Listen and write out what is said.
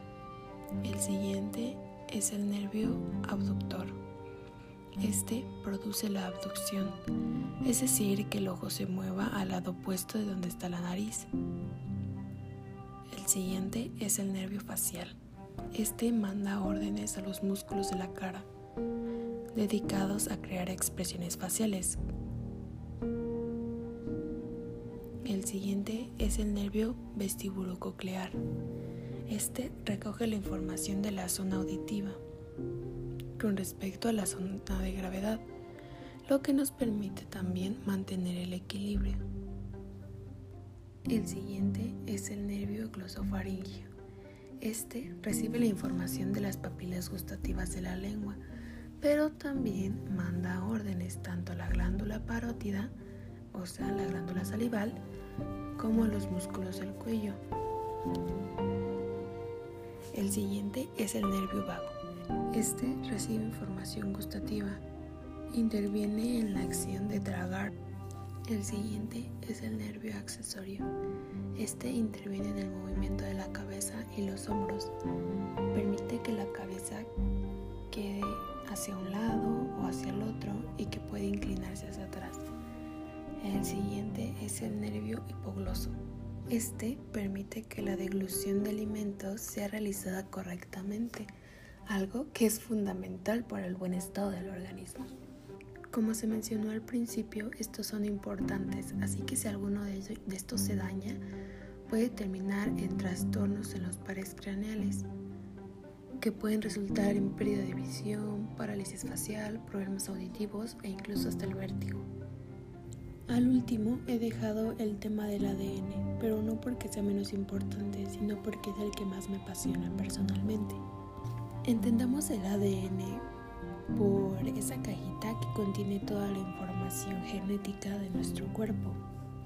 El siguiente es el nervio abductor. Este produce la abducción, es decir, que el ojo se mueva al lado opuesto de donde está la nariz. El siguiente es el nervio facial. Este manda órdenes a los músculos de la cara, dedicados a crear expresiones faciales. El siguiente es el nervio vestibulococlear. Este recoge la información de la zona auditiva con respecto a la zona de gravedad, lo que nos permite también mantener el equilibrio. El siguiente es el nervio glosofaringio. Este recibe la información de las papilas gustativas de la lengua, pero también manda órdenes tanto a la glándula parótida, o sea, la glándula salival, como los músculos del cuello. El siguiente es el nervio vago. Este recibe información gustativa, interviene en la acción de tragar el siguiente es el nervio accesorio. Este interviene en el movimiento de la cabeza y los hombros. Permite que la cabeza quede hacia un lado o hacia el otro y que puede inclinarse hacia atrás. El siguiente es el nervio hipogloso. Este permite que la deglución de alimentos sea realizada correctamente, algo que es fundamental para el buen estado del organismo. Como se mencionó al principio, estos son importantes, así que si alguno de, estos se daña, puede terminar en trastornos en los pares craneales, que pueden resultar en pérdida de visión, parálisis facial, problemas auditivos e incluso hasta el vértigo. Al último he dejado el tema del ADN, pero no porque sea menos importante, sino porque es el que más me apasiona personalmente. Entendamos el ADN por esa cajita que contiene toda la información genética de nuestro cuerpo,